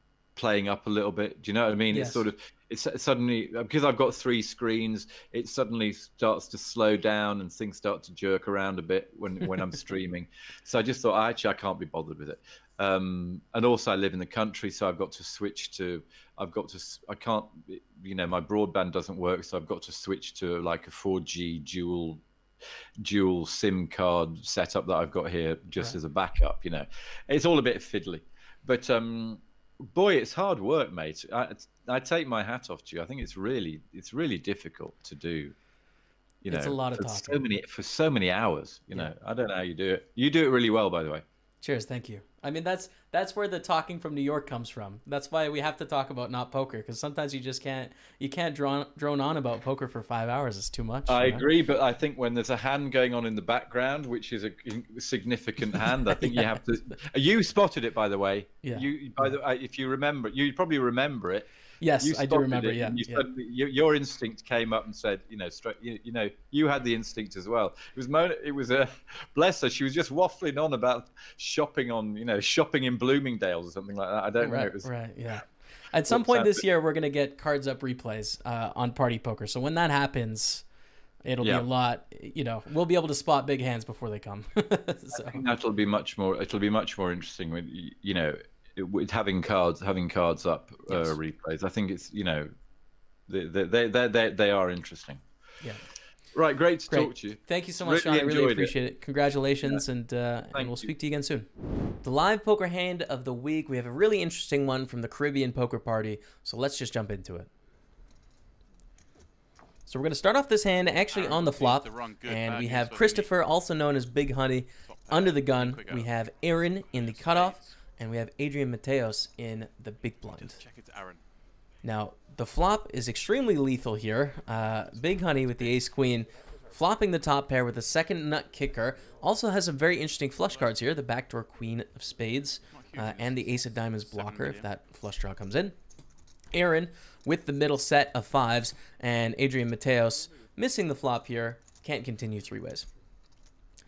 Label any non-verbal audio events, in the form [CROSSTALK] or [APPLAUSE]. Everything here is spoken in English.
playing up a little bit. Do you know what I mean? Yes. It's sort of it's suddenly because I've got three screens, it suddenly starts to slow down and things start to jerk around a bit when when I'm [LAUGHS] streaming. So I just thought actually I can't be bothered with it. Um, and also I live in the country, so I've got to switch to. I've got to. I can't. You know, my broadband doesn't work, so I've got to switch to like a 4G dual dual SIM card setup that I've got here just right. as a backup. You know, it's all a bit fiddly, but um, boy, it's hard work, mate. I, I take my hat off to you. I think it's really, it's really difficult to do. You know, it's a lot of for talking. so many for so many hours. You yeah. know, I don't know how you do it. You do it really well, by the way. Cheers, thank you. I mean, that's that's where the talking from New York comes from. That's why we have to talk about not poker because sometimes you just can't you can't drone drone on about poker for five hours. It's too much. I know? agree, but I think when there's a hand going on in the background, which is a significant hand, I think [LAUGHS] yeah. you have to. You spotted it, by the way. Yeah. You by the uh, if you remember, you probably remember it. Yes, I do remember. Yeah, you yeah. Suddenly, you, your instinct came up and said, you know, straight, you, you, know, you had the instinct as well. It was Mona. It was a [LAUGHS] bless her. She was just waffling on about shopping on, you know, shopping in Bloomingdale's or something like that. I don't right, know. It was right. Yeah. [LAUGHS] At some point this year, we're gonna get cards up replays uh, on Party Poker. So when that happens, it'll yeah. be a lot. You know, we'll be able to spot big hands before they come. [LAUGHS] so. I think that'll be much more. It'll be much more interesting when you know with having cards having cards up uh, replays. I think it's you know they they they they, they are interesting. Yeah. Right, great to great. talk to you. Thank you so much, really Sean. I really appreciate it. it. Congratulations, yeah. and uh, and we'll you. speak to you again soon. The live poker hand of the week. We have a really interesting one from the Caribbean Poker Party. So let's just jump into it. So we're going to start off this hand actually on the flop, and we have Christopher, also known as Big Honey, under the gun. We have Aaron in the cutoff, and we have Adrian Mateos in the big blind. Check it, Aaron. Now, the flop is extremely lethal here. Uh, big Honey with the ace queen, flopping the top pair with a second nut kicker. Also has some very interesting flush cards here. The backdoor queen of spades uh, and the ace of diamonds blocker if that flush draw comes in. Aaron with the middle set of fives and Adrian Mateos missing the flop here. Can't continue three ways.